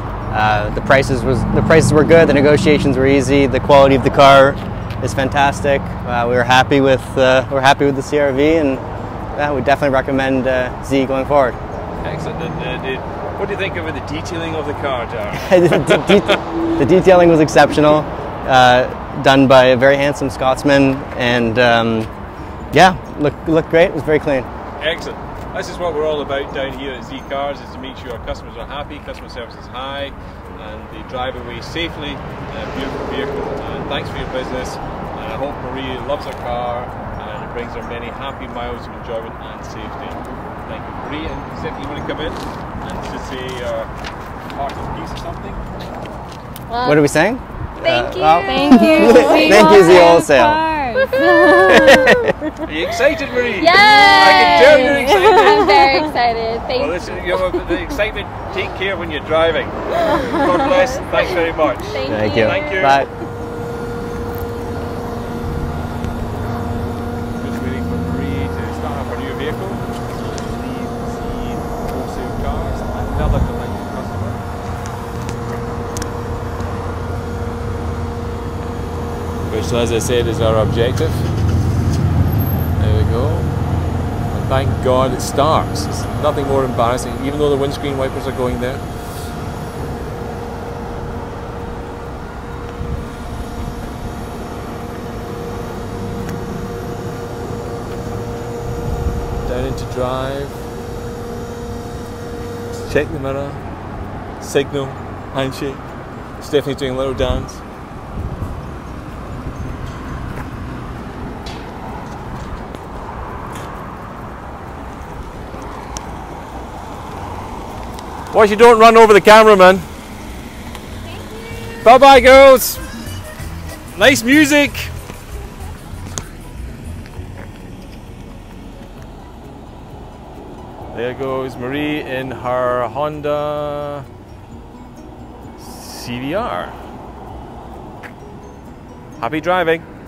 uh, the prices was the prices were good. The negotiations were easy. The quality of the car is fantastic. Uh, we were happy with uh, we are happy with the CRV, and yeah, we definitely recommend uh, Z going forward. Excellent. And, uh, what do you think of the detailing of the car, Darren? the, detailing was exceptional, uh, done by a very handsome Scotsman, and um, yeah, looked looked great. It was very clean. Excellent. This is what we're all about down here at Z Cars, is to make sure our customers are happy, customer service is high, and they drive away safely in a beautiful vehicle. And thanks for your business. And I hope Marie loves her car and it brings her many happy miles of enjoyment and safety. Thank you, Marie. And Zip, you want to come in and to say uh, part of piece or something? Well, What are we saying? Thank Uh, you. well, Thank you. Thank you, Z Wholesale. Cars. Are you excited, Marie? Yay! I can tell you're excited. I'm very excited. Thank Well, this, you know, the excitement, take care when you're driving. God bless. Thanks very much. Thank Thank you. you. Thank you. Bye. Just waiting for Marie to start up her new vehicle. Leave Z wholesale cars. Another customer. Which, as I said, is our objective. There we go. And thank God it starts. It's nothing more embarrassing, even though the windscreen wipers are going there. Down into drive. Check the mirror. Signal. Handshake. Stephanie's doing a little dance. Watch you don't run over the cameraman. Bye bye, girls. Nice music. There goes Marie in her Honda CRV. Happy driving.